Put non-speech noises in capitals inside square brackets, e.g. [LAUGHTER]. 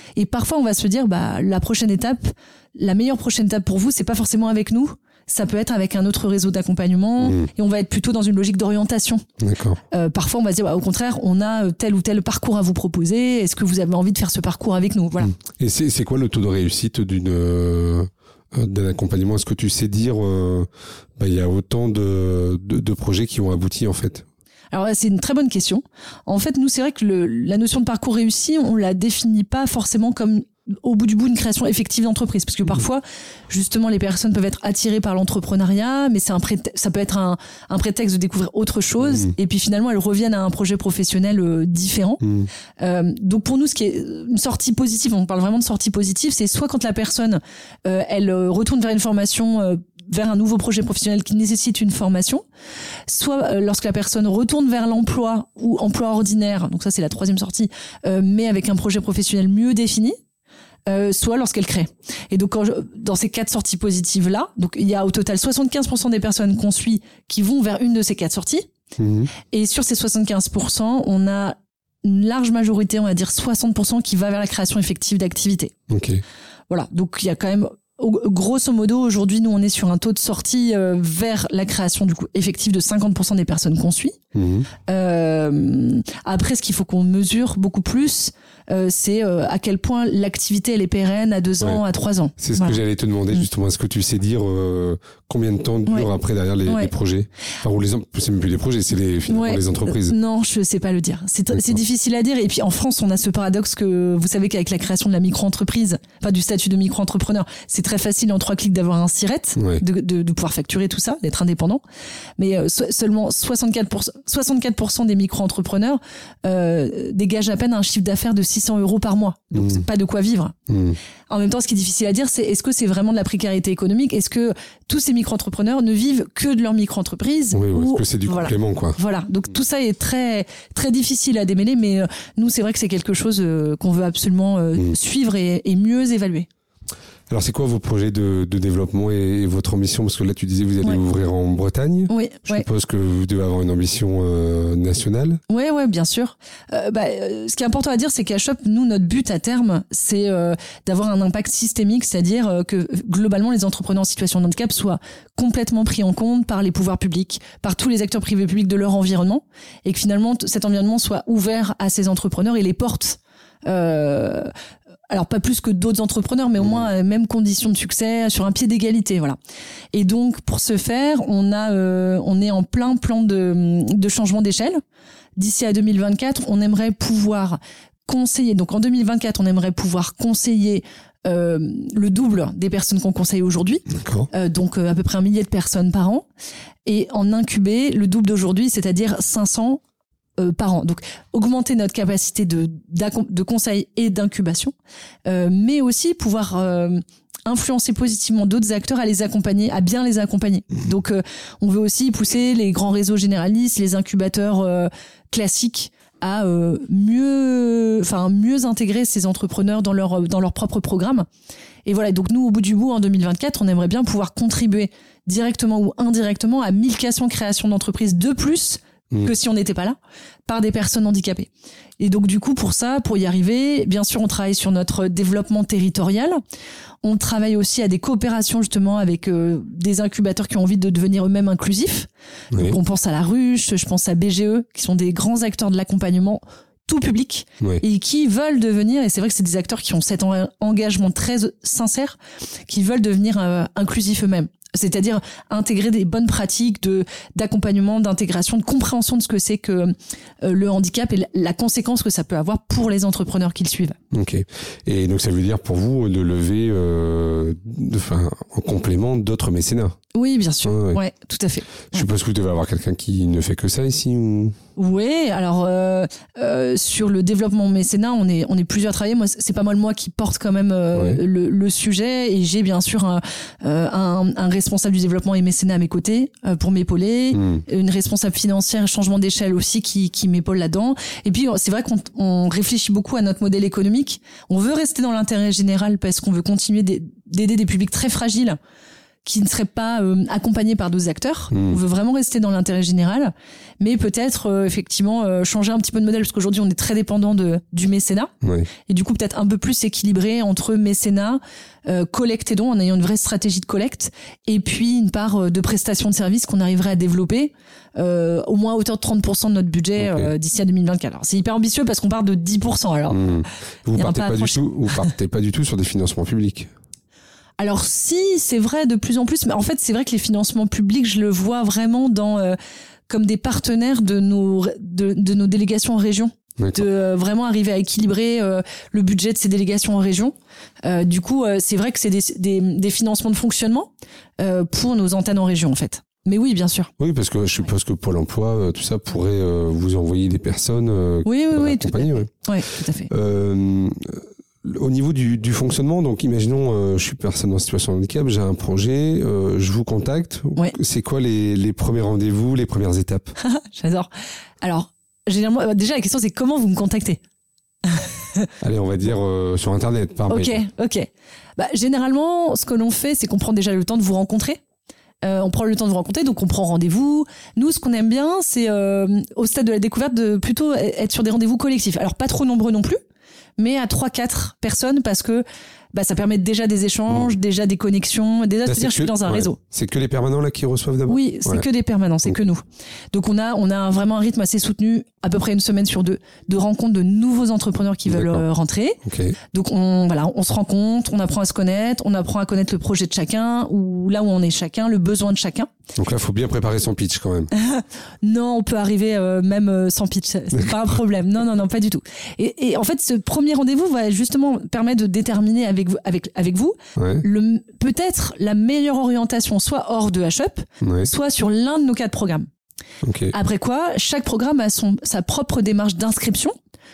Et parfois, on va se dire, bah, la prochaine étape, la meilleure prochaine étape pour vous, c'est pas forcément avec nous. Ça peut être avec un autre réseau d'accompagnement Mhm. et on va être plutôt dans une logique d'orientation. Euh, parfois, on va se dire, bah, au contraire, on a euh, tel ou tel parcours à vous proposer. Est-ce que vous avez envie de faire ce parcours avec nous? Voilà. Mhm. Et c'est quoi le taux de réussite d'une d'un accompagnement Est-ce que tu sais dire, euh, bah, il y a autant de, de, de projets qui ont abouti en fait? Alors c'est une très bonne question. En fait, nous, c'est vrai que le, la notion de parcours réussi, on la définit pas forcément comme au bout du bout une création effective d'entreprise parce que parfois justement les personnes peuvent être attirées par l'entrepreneuriat mais c'est un ça peut être un, un prétexte de découvrir autre chose Mhm. et puis finalement elles reviennent à un projet professionnel euh, différent Hmm. euh, donc pour nous, ce qui est une sortie positive, on parle vraiment de sortie positive, c'est soit quand la personne euh, elle retourne vers une formation, vers un nouveau projet professionnel qui nécessite une formation, soit euh, lorsque la personne retourne vers l'emploi ou emploi ordinaire, donc ça c'est la troisième sortie, euh, mais avec un projet professionnel mieux défini. Euh, soit lorsqu'elle crée. Et donc, quand je- dans ces quatre sorties positives-là, donc il y a au total 75% des personnes qu'on suit qui vont vers une de ces quatre sorties. Mhm. Et sur ces 75%, on a une large majorité, on va dire 60% qui va vers la création effective d'activités. Ok. Voilà. Donc il y a quand même, grosso modo, aujourd'hui, nous on est sur un taux de sortie euh, vers la création du coup effective de 50% des personnes qu'on suit. Mhm. Euh, après, ce qu'il faut qu'on mesure beaucoup plus, euh, c'est euh, à quel point l'activité elle est pérenne à deux ans, à trois ans. C'est ce Voilà. que j'allais te demander Mm. justement. Est-ce que tu sais dire euh, combien de temps dure Ouais. après derrière les, Ouais. les projets? Enfin, ou les c'est même plus les projets, c'est les les entreprises. Non, je sais pas le dire. C'est difficile à dire. Et puis en France, on a ce paradoxe que vous savez qu'avec la création de la micro-entreprise, enfin du statut de micro-entrepreneur, c'est très facile en trois clics d'avoir un SIRET, de, de, de pouvoir facturer tout ça, d'être indépendant. Mais so- seulement 64%, 64 des micro-entrepreneurs dégagent à peine un chiffre d'affaires de 600 euros par mois. Donc Mmh. c'est pas de quoi vivre. Mhm. En même temps, ce qui est difficile à dire, c'est est-ce que c'est vraiment de la précarité économique? Est-ce que tous ces micro-entrepreneurs ne vivent que de leur micro-entreprise Oui, ou est-ce que c'est du voilà. complément quoi Voilà, donc tout ça est très très difficile à démêler, mais euh, nous c'est vrai que c'est quelque chose euh, qu'on veut absolument euh, suivre et, et mieux évaluer. Alors c'est quoi vos projets de, de développement et, et votre ambition? Parce que là tu disais vous allez Ouais. ouvrir en Bretagne. Oui, Je ouais, suppose que vous devez avoir une ambition euh, nationale. ouais, ouais, bien sûr. Euh, bah, euh, ce qui est important à dire, c'est qu'à Shop, nous notre but à terme, c'est euh, d'avoir un impact systémique, c'est-à-dire que globalement les entrepreneurs en situation de handicap soient complètement pris en compte par les pouvoirs publics, par tous les acteurs privés publics de leur environnement, et que finalement cet environnement soit ouvert à ces entrepreneurs et les porte. Euh, alors pas plus que d'autres entrepreneurs, mais au moins euh, même conditions de succès, sur un pied d'égalité, voilà. Et donc pour ce faire, on a, euh, on est en plein plan de, de changement d'échelle. D'ici à 2024, on aimerait pouvoir conseiller. Donc en 2024, on aimerait pouvoir conseiller euh, le double des personnes qu'on conseille aujourd'hui, euh, donc euh, à peu près un millier de personnes par an, et en incuber le double d'aujourd'hui, c'est-à-dire 500 euh, par an. Donc augmenter notre capacité de, de conseil et d'incubation, euh, mais aussi pouvoir influencer positivement d'autres acteurs à les accompagner, à bien les accompagner. Mmh. Donc on veut aussi pousser les grands réseaux généralistes, les incubateurs classiques à euh, mieux, enfin mieux intégrer ces entrepreneurs dans leur dans leur propre programme. Et voilà, donc nous au bout du bout en 2024, on aimerait bien pouvoir contribuer directement ou indirectement à 1400 créations d'entreprises de plus mmh. que si on n'était pas là par des personnes handicapées. Et donc du coup pour ça, pour y arriver, bien sûr on travaille sur notre développement territorial. On travaille aussi à des coopérations justement avec euh, des incubateurs qui ont envie de devenir eux-mêmes inclusifs. Donc on pense à la Ruche, je pense à BGE, qui sont des grands acteurs de l'accompagnement tout public et qui veulent devenir, et c'est vrai que c'est des acteurs qui ont cet engagement très sincère, qui veulent devenir euh, inclusifs eux-mêmes c'est-à-dire intégrer des bonnes pratiques de d'accompagnement, d'intégration, de compréhension de ce que c'est que euh, le handicap et la, conséquence que ça peut avoir pour les entrepreneurs qui le suivent. Ok. Et donc ça veut dire pour vous de lever, euh, de, en complément d'autres mécénats. Oui, bien sûr. ouais. tout à fait. Je suppose que vous devez avoir quelqu'un qui ne fait que ça ici ou? Oui, alors euh, euh, sur le développement mécénat, on est on est plusieurs à travailler. Moi, c'est pas mal moi qui porte quand même euh, le, le, sujet et j'ai bien sûr un, euh, un, un, responsable du développement et mécénat à mes côtés euh, pour m'épauler, hmm. une responsable financière, changement d'échelle aussi qui qui m'épaule là-dedans. Et puis c'est vrai qu'on on réfléchit beaucoup à notre modèle économique. On veut rester dans l'intérêt général parce qu'on veut continuer d'aider des publics très fragiles qui ne serait pas euh, accompagné par d'autres acteurs. Hmm. On veut vraiment rester dans l'intérêt général, mais peut-être euh, effectivement euh, changer un petit peu de modèle parce qu'aujourd'hui on est très dépendant de du mécénat et du coup peut-être un peu plus équilibré entre mécénat, collecte et don en ayant une vraie stratégie de collecte et puis une part de prestation de services qu'on arriverait à développer au moins à hauteur de 30% de notre budget d'ici à 2024. Alors c'est hyper ambitieux parce qu'on part de 10%. Alors hmm. vous partez pas, du tout, vous partez pas du tout sur des financements publics. Alors si, c'est vrai de plus en plus, mais en fait c'est vrai que les financements publics, je le vois vraiment dans euh, comme des partenaires de nos de, nos délégations en région de euh, vraiment arriver à équilibrer euh, le budget de ces délégations en région. du coup, c'est vrai que c'est des, des, financements de fonctionnement pour nos antennes en région, en fait. Mais oui, bien sûr. Oui, parce que je suppose que Pôle Emploi, tout ça pourrait vous envoyer des personnes. oui, oui, oui, tout à fait. Oui, tout à fait au niveau du, du, fonctionnement, donc imaginons, euh, je suis personne en situation de handicap, j'ai un projet, euh, je vous contacte. C'est quoi les, les premiers rendez-vous, les premières étapes? [LAUGHS] J'adore. Alors, généralement, euh, déjà la question c'est comment vous me contactez? [LAUGHS] Allez, on va dire sur Internet, par Ok, ok. Bah, généralement, ce que l'on fait, c'est qu'on prend déjà le temps de vous rencontrer. on prend le temps de vous rencontrer, donc on prend rendez-vous. Nous, ce qu'on aime bien, c'est au stade de la découverte de plutôt être sur des rendez-vous collectifs. Alors pas trop nombreux non plus, mais à 3-4 personnes parce que bah, ça permet déjà des échanges, mmh. déjà des connexions, déjà de dire je suis dans un réseau. C'est que les permanents là qui reçoivent d'abord. Oui, c'est que des permanents, c'est que nous. Donc on a on a vraiment un rythme assez soutenu, à peu près une semaine sur deux, de rencontres de nouveaux entrepreneurs qui veulent euh, rentrer. Donc on voilà, on se rencontre, on apprend à se connaître, on apprend à connaître le projet de chacun ou là où on est chacun, le besoin de chacun. Donc là, il faut bien préparer son pitch quand même. [LAUGHS] non, on peut arriver euh, même euh, sans pitch, c'est pas un problème. Non, non, non, pas du tout. Et, et en fait, ce premier rendez-vous va justement permettre de déterminer avec vous, avec avec vous, le peut-être la meilleure orientation, soit hors de HUP, soit sur l'un de nos quatre programmes. Après quoi, chaque programme a son sa propre démarche d'inscription.